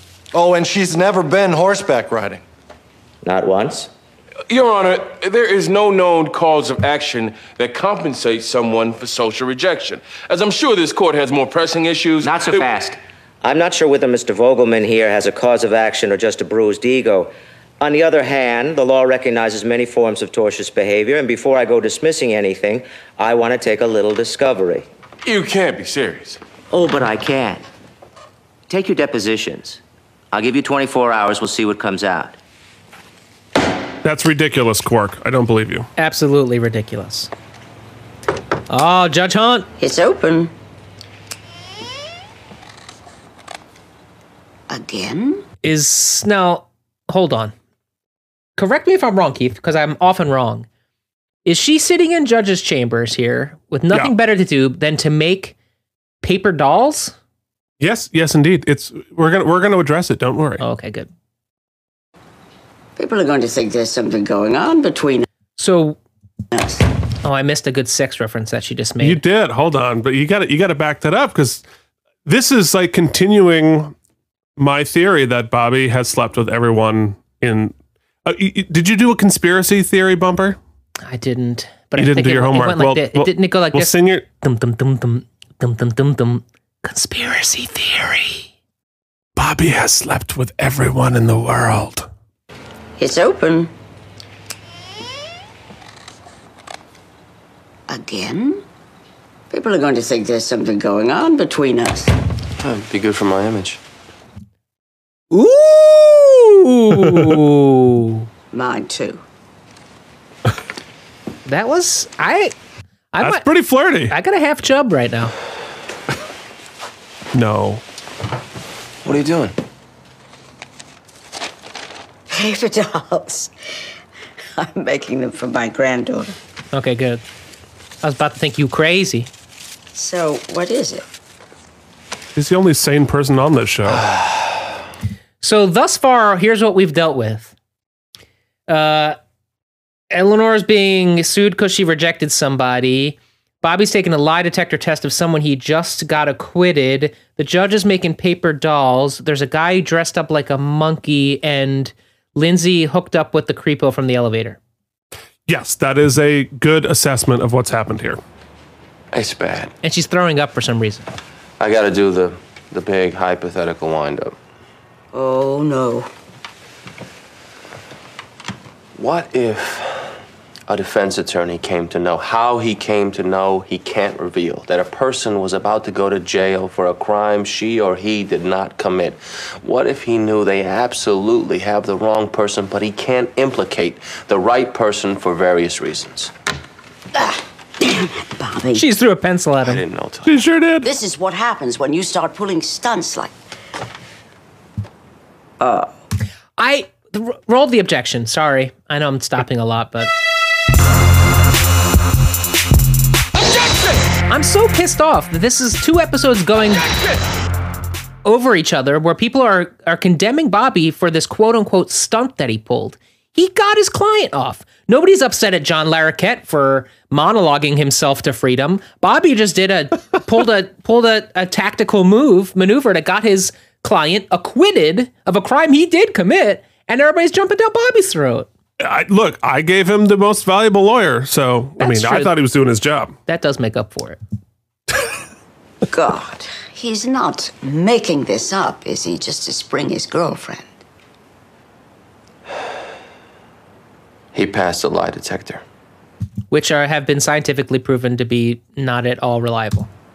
Oh, and she's never been horseback riding. Not once? Your Honor, there is no known cause of action that compensates someone for social rejection. As I'm sure this court has more pressing issues. Not so fast. I'm not sure whether Mr. Vogelman here has a cause of action or just a bruised ego. On the other hand, the law recognizes many forms of tortious behavior, and before I go dismissing anything, I want to take a little discovery. You can't be serious. Oh, but I can. Take your depositions. I'll give you 24 hours, we'll see what comes out. That's ridiculous, Quark. I don't believe you. Absolutely ridiculous. Oh, Judge Hunt. It's open. Again? Is now, hold on. Correct me if I'm wrong, Keith, because I'm often wrong. Is she sitting in judge's chambers here with nothing better to do than to make paper dolls? Yes, yes, indeed. It's we're gonna we're gonna address it. Don't worry. Oh, okay, good. People are going to think there's something going on between So, oh, I missed a good sex reference that she just made. You did. Hold on, but you got to you got to back that up because this is like continuing my theory that Bobby has slept with everyone in. Uh, y- y- did you do a conspiracy theory bumper? I didn't. But You I didn't think do it- your it homework. went like Well- thi- it well- didn't it go like well, this? sing your- dum dum dum dum dum dum dum dum. Conspiracy theory. Bobby has slept with everyone in the world. It's open. Again? People are going to think there's something going on between us. That'd be good for my image. Ooh. Mine too. That was I. I That's pretty flirty. I got a half chub right now. No. What are you doing? Paper dolls. I'm making them for my granddaughter. Okay, good. I was about to think you crazy. So, what is it? He's the only sane person on this show. So thus far, here's what we've dealt with. Uh, Eleanor's being sued because she rejected somebody. Bobby's taking a lie detector test of someone he just got acquitted. The judge is making paper dolls. There's a guy dressed up like a monkey, and Lindsay hooked up with the creepo from the elevator. yes, that is a good assessment of what's happened here. It's bad. And she's throwing up for some reason. I gotta do the the big hypothetical windup. Oh, no. What if a defense attorney came to know how he came to know he can't reveal that a person was about to go to jail for a crime she or he did not commit? What if he knew they absolutely have the wrong person, but he can't implicate the right person for various reasons? She threw a pencil at him. I didn't know. She sure did. This is what happens when you start pulling stunts like. Uh, I th- rolled the objection. Sorry. I know I'm stopping a lot, but. I'm so pissed off that this is two episodes going over each other where people are, are condemning Bobby for this quote unquote stunt that he pulled. He got his client off. Nobody's upset at John Larroquette for monologuing himself to freedom. Bobby just did a pulled a pulled a, a tactical move maneuver that got his client acquitted of a crime he did commit, and everybody's jumping down Bobby's throat. I, look, I gave him the most valuable lawyer, so I mean, That's I true. thought he was doing his job. That does make up for it. God, he's not making this up, is he? Just to spring his girlfriend. He passed the lie detector. which are have been scientifically proven to be not at all reliable.